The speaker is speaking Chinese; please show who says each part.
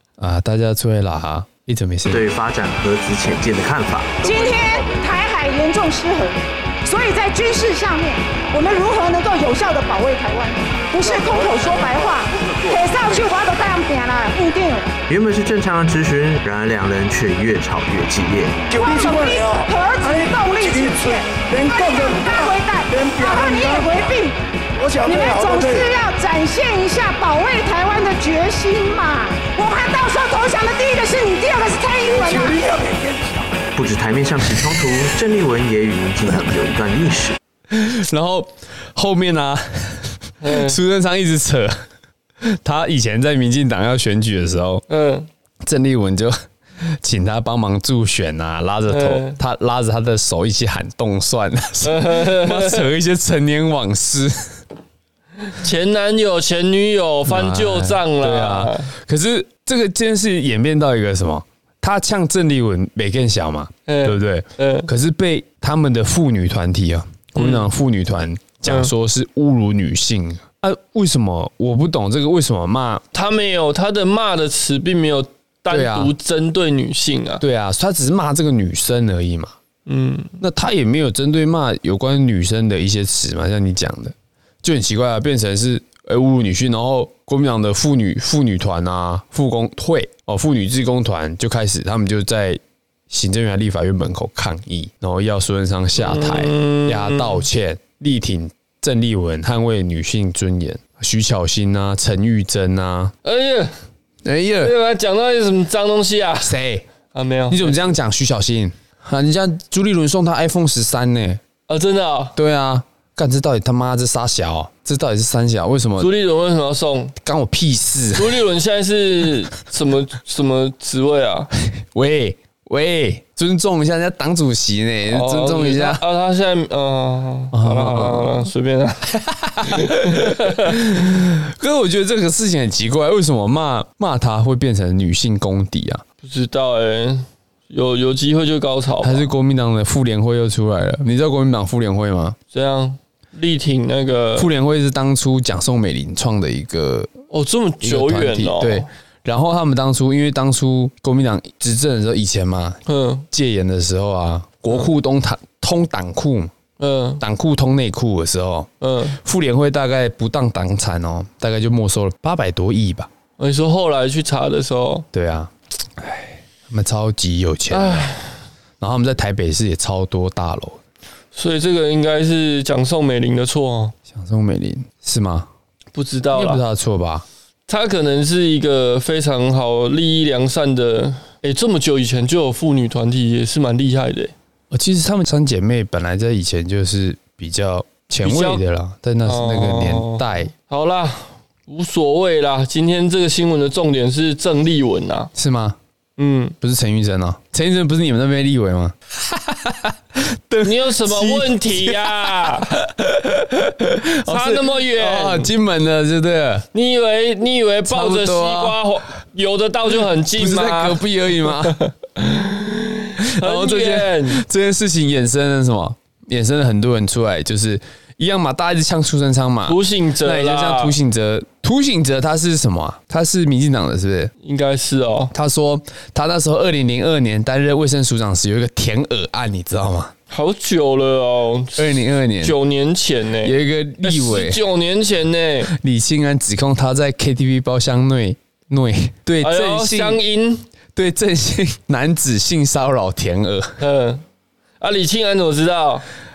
Speaker 1: 啊，大家出来啦哈，一直没声音。
Speaker 2: 对发展核子潜舰的看法。
Speaker 3: 今天台海严重失衡，所以在军事上面，我们如何能够有效的保卫台湾？不是空口说白话，铁上去挖都带样扁啦，不定。
Speaker 2: 原本是正常的质询，然而两人却越吵越激烈。
Speaker 4: 九
Speaker 3: 为
Speaker 4: 哎你
Speaker 3: 什
Speaker 4: 出
Speaker 3: 么
Speaker 4: 来
Speaker 3: 逼
Speaker 4: 了，
Speaker 3: 核子动力去骗？
Speaker 4: 哎连
Speaker 3: 他
Speaker 4: 讲
Speaker 3: 想
Speaker 4: 都
Speaker 3: 你
Speaker 4: 不
Speaker 3: 该回答，
Speaker 4: 连
Speaker 3: 然
Speaker 4: 表
Speaker 3: 后你也回避。
Speaker 4: 我小
Speaker 3: 你们
Speaker 4: 队好
Speaker 3: 总
Speaker 4: 队
Speaker 3: 是要展现一下保卫台湾的决心嘛！我怕到时候投降的第一个是你，第二个是蔡英文
Speaker 4: 九
Speaker 3: 啊！
Speaker 4: 你要给更小。
Speaker 2: 不止台面上起冲突，郑丽文也与民进党有一段历史。
Speaker 1: 然后后面呢、
Speaker 5: 嗯
Speaker 1: 苏贞昌一直扯，他以前在民进党要选举的时候，
Speaker 5: 嗯，
Speaker 1: 郑丽文就 请他帮忙助选啊，拉着头
Speaker 5: 嗯，
Speaker 1: 他拉着他的手一起喊动算 啊，妈扯一些陈年往事。
Speaker 5: 前男友、前女友翻旧账啦。
Speaker 1: 对啊，可是这个件事演变到一个什么？他呛郑丽文没更小嘛，
Speaker 5: 嗯
Speaker 1: 对不对？
Speaker 5: 嗯
Speaker 1: 可是被他们的妇女团体啊，国民党妇女团讲说是侮辱女性啊？为什么我不懂这个？为什么骂？
Speaker 5: 他没有他的骂的词，并没有单
Speaker 1: 对啊
Speaker 5: 独针对女性啊。
Speaker 1: 对啊，他只是骂这个女生而已嘛。
Speaker 5: 嗯，
Speaker 1: 那他也没有针对骂有关女生的一些词嘛，像你讲的，就很奇怪啊，变成是呃侮辱女性，然后国民党的妇女妇女团啊、妇工会哦、妇女志工团就开始，他们就在行政院和立法院门口抗议，然后要苏贞昌下台，要他道歉，力挺郑丽文，捍卫女性尊严。徐巧芯啊，陈玉珍啊，
Speaker 5: 哎呀，
Speaker 1: 哎呀
Speaker 5: 对吧？讲到一些什么脏东西啊？
Speaker 1: 谁？
Speaker 5: 啊，没有
Speaker 1: 你怎么这样讲徐巧芯？啊，人家朱立伦送她 iPhone 十三呢。
Speaker 5: 啊，真的哦。
Speaker 1: 对啊，干这到底他妈这仨小、这到底是三小？为什么
Speaker 5: 朱立伦为什么要送？
Speaker 1: 干我屁事？啊
Speaker 5: 朱立伦现在是什么什么职位啊？
Speaker 1: 喂喂，尊重一下人家党主席呢，
Speaker 5: 哦
Speaker 1: 尊重一下哦
Speaker 5: 啊，。他现在嗯，好了好了好了，随便啊。
Speaker 1: 可是我觉得这个事情很奇怪，为什么骂骂他会变成女性公敌啊？
Speaker 5: 不知道哎，有有机会就高潮吧，
Speaker 1: 还是国民党的妇联会又出来了？你知道国民党妇联会吗？
Speaker 5: 这样力挺那个
Speaker 1: 妇联会是当初蒋宋美龄创的一个
Speaker 5: 哦，这么
Speaker 1: 一个
Speaker 5: 久
Speaker 1: 团
Speaker 5: 远
Speaker 1: 体
Speaker 5: 哦。
Speaker 1: 对，。然后他们当初因为当初国民党执政的时候，以前嘛
Speaker 5: 嗯
Speaker 1: 戒严的时候啊，国库东党通党库嘛
Speaker 5: 嗯
Speaker 1: 党库通内库的时候，
Speaker 5: 嗯，
Speaker 1: 妇联会大概不当党产哦，大概就没收了八百多亿吧。
Speaker 5: 哦你说后来去查的时候，
Speaker 1: 对啊，唉，他们超级有钱的，啊然后他们在台北市也超多大楼，
Speaker 5: 所以这个应该是蒋宋美龄的错哦，
Speaker 1: 像宋美龄是吗？
Speaker 5: 不知道
Speaker 1: 应该不是
Speaker 5: 啦。
Speaker 1: 他的错吧？
Speaker 5: 她可能是一个非常好、利益良善的。诶，这么久以前就有妇女团体，也是蛮厉害的、欸
Speaker 1: 哦，其实她们三姐妹本来在以前就是比较前卫的啦，但那是那个年代、
Speaker 5: 好啦，无所谓啦。今天这个新闻的重点是郑丽文啊，
Speaker 1: 是吗？
Speaker 5: 嗯，
Speaker 1: 不是陈玉珍哦，陈玉珍不是你们那边立委吗？
Speaker 5: 你有什么问题呀、 差那么远，
Speaker 1: 哦，金门的，对不对？
Speaker 5: 你以为你以为抱着西瓜游得到就很
Speaker 1: 不
Speaker 5: 近
Speaker 1: 是在隔
Speaker 5: 吗？
Speaker 1: 壁而已吗？然后这
Speaker 5: 很
Speaker 1: 件
Speaker 5: 远，
Speaker 1: 这件事情衍生了什么？衍生了很多人出来，就是一样嘛，大家一直呛苏贞昌嘛，
Speaker 5: 涂醒者
Speaker 1: 那也就像
Speaker 5: 啦
Speaker 1: 涂，醒哲，涂醒哲他是什么啊、他是民进党的，是不是？
Speaker 5: 应该是哦。
Speaker 1: 他说他那时候二零零二年担任卫生署长时有一个舔耳案，你知道吗？
Speaker 5: 好久了哦，
Speaker 1: 二零零二年
Speaker 5: 九年前呢、
Speaker 1: 有一个立委
Speaker 5: 九年前呢、
Speaker 1: 李庆安指控他在 KTV 包厢内内对
Speaker 5: 哎呦，
Speaker 1: 郑
Speaker 5: 乡
Speaker 1: 姓
Speaker 5: 音，
Speaker 1: 对郑姓男子性骚扰舔耳，
Speaker 5: 嗯，啊，李庆安怎么知道？